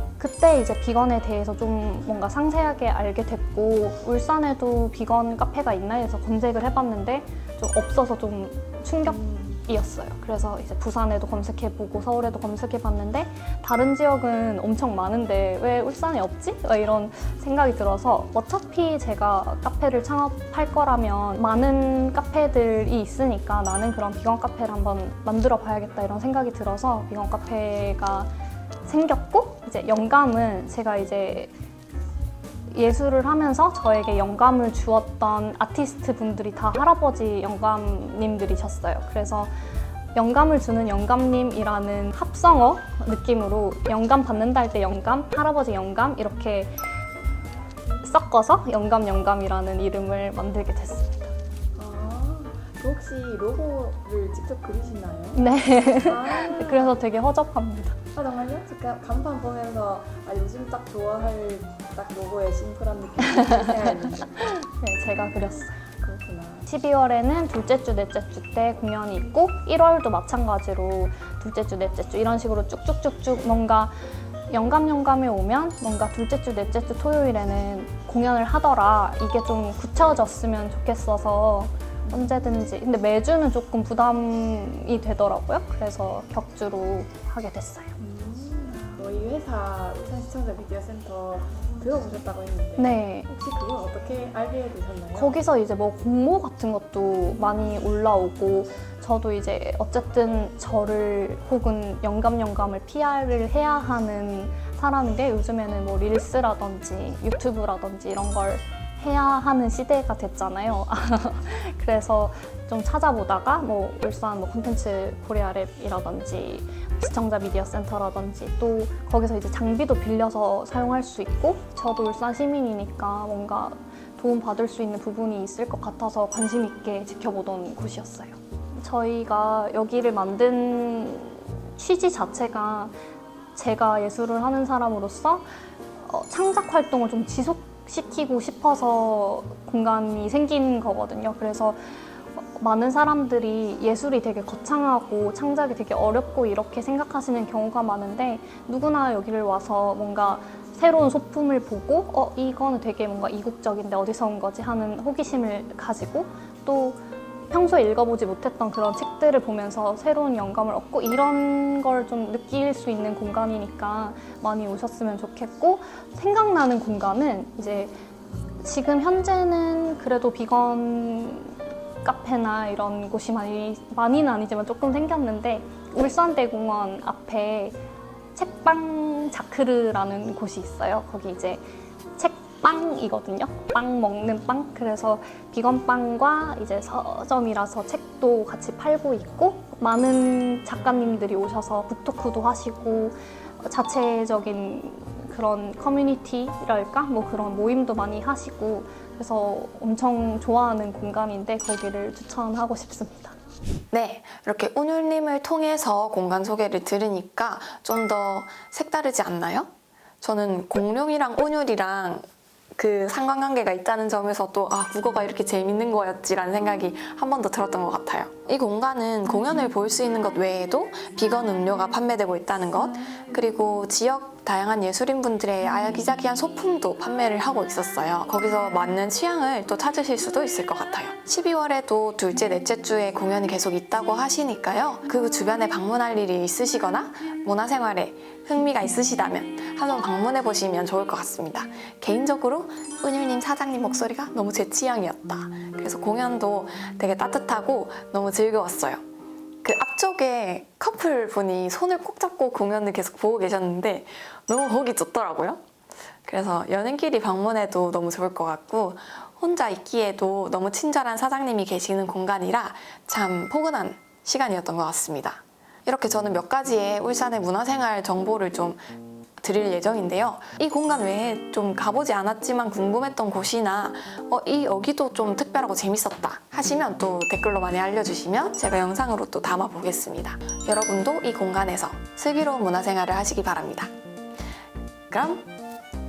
그때 이제 비건에 대해서 좀 뭔가 상세하게 알게 됐고 울산에도 비건 카페가 있나 해서 검색을 해봤는데 좀 없어서 좀 충격이었어요. 그래서 이제 부산에도 검색해보고 서울에도 검색해봤는데 다른 지역은 엄청 많은데 왜 울산에 없지? 막 이런 생각이 들어서 어차피 제가 카페를 창업할 거라면 많은 카페들이 있으니까 나는 그런 비건 카페를 한번 만들어 봐야겠다 이런 생각이 들어서 비건 카페가 생겼고 이제 영감은 제가 이제 예술을 하면서 저에게 영감을 주었던 아티스트 분들이 다 할아버지 영감님들이셨어요. 그래서 영감을 주는 영감님이라는 합성어 느낌으로 영감 받는다 할 때 영감, 할아버지 영감 이렇게 섞어서 영감 영감이라는 이름을 만들게 그 혹시 로고를 직접 그리시나요? 네. 아, 그래서 되게 허접합니다. 아 정말요? 제가 간판 보면서 아, 요즘 딱 좋아할 딱 로고의 심플한 느낌이 생각했는데 네, 제가 그렸어요. 그렇구나. 12월에는 둘째 주, 넷째 주 때 공연이 있고 1월도 마찬가지로 둘째 주, 넷째 주 이런 식으로 쭉쭉쭉쭉 뭔가 영감 영감에 오면 뭔가 둘째 주, 넷째 주 토요일에는 공연을 하더라 이게 좀 굳혀졌으면 좋겠어서 언제든지. 근데 매주는 조금 부담이 되더라고요. 그래서 격주로 하게 됐어요. 저희 회사 울산 시청자 미디어 센터 들어보셨다고 했는데 네. 혹시 그건 어떻게 알게 되셨나요? 거기서 이제 뭐 공모 같은 것도 많이 올라오고 저도 이제 어쨌든 저를 혹은 영감 영감을 PR을 해야 하는 사람인데 요즘에는 뭐 릴스라든지 유튜브라든지 이런 걸 해야 하는 시대가 됐잖아요. 그래서 좀 찾아보다가 뭐 울산 뭐 콘텐츠 코리아랩이라든지 시청자 미디어 센터라든지 또 거기서 이제 장비도 빌려서 사용할 수 있고 저도 울산 시민이니까 뭔가 도움 받을 수 있는 부분이 있을 것 같아서 관심 있게 지켜보던 곳이었어요. 저희가 여기를 만든 취지 자체가 제가 예술을 하는 사람으로서 어, 창작 활동을 좀 지속 시키고 싶어서 공간이 생긴 거거든요. 그래서 어, 많은 사람들이 예술이 되게 거창하고 창작이 되게 어렵고 이렇게 생각하시는 경우가 많은데 누구나 여기를 와서 뭔가 새로운 소품을 보고 어 이거는 되게 뭔가 이국적인데 어디서 온 거지 하는 호기심을 가지고 또 평소에 읽어보지 못했던 그런 책들을 보면서 새로운 영감을 얻고 이런 걸 좀 느낄 수 있는 공간이니까 많이 오셨으면 좋겠고 생각나는 공간은 이제 지금 현재는 그래도 비건 카페나 이런 곳이 많이 많이는 아니지만 조금 생겼는데 울산대공원 앞에 책빵 자크르라는 곳이 있어요. 거기 이제 책 빵이거든요. 빵 먹는 빵. 그래서 비건 빵과 이제 서점이라서 책도 같이 팔고 있고 많은 작가님들이 오셔서 북토크도 하시고 자체적인 그런 커뮤니티랄까 뭐 그런 모임도 많이 하시고 그래서 엄청 좋아하는 공간인데 거기를 추천하고 싶습니다. 네, 이렇게 운율님을 통해서 공간 소개를 들으니까 좀 더 색다르지 않나요? 저는 공룡이랑 운율이랑 그 상관관계가 있다는 점에서도 아 국어가 이렇게 재밌는 거였지라는 생각이 한 번 더 들었던 것 같아요. 이 공간은 공연을 볼 수 있는 것 외에도 비건 음료가 판매되고 있다는 것 그리고 지역 다양한 예술인분들의 아기자기한 소품도 판매를 하고 있었어요. 거기서 맞는 취향을 또 찾으실 수도 있을 것 같아요. 12월에도 둘째, 넷째 주에 공연이 계속 있다고 하시니까요. 그 주변에 방문할 일이 있으시거나 문화생활에 흥미가 있으시다면 한번 방문해 보시면 좋을 것 같습니다. 개인적으로 은율님 사장님 목소리가 너무 제 취향이었다. 그래서 공연도 되게 따뜻하고 너무 즐거웠어요. 그 앞쪽에 커플 분이 손을 꼭 잡고 공연을 계속 보고 계셨는데 너무 보기 좋더라고요. 그래서 연인끼리 방문해도 너무 좋을 것 같고 혼자 있기에도 너무 친절한 사장님이 계시는 공간이라 참 포근한 시간이었던 것 같습니다. 이렇게 저는 몇 가지의 울산의 문화생활 정보를 좀 드릴 예정인데요. 이 공간 외에 좀 가보지 않았지만 궁금했던 곳이나 어, 이 여기도 좀 특별하고 재밌었다 하시면 또 댓글로 많이 알려주시면 제가 영상으로 또 담아 보겠습니다. 여러분도 이 공간에서 슬기로운 문화생활을 하시기 바랍니다. 그럼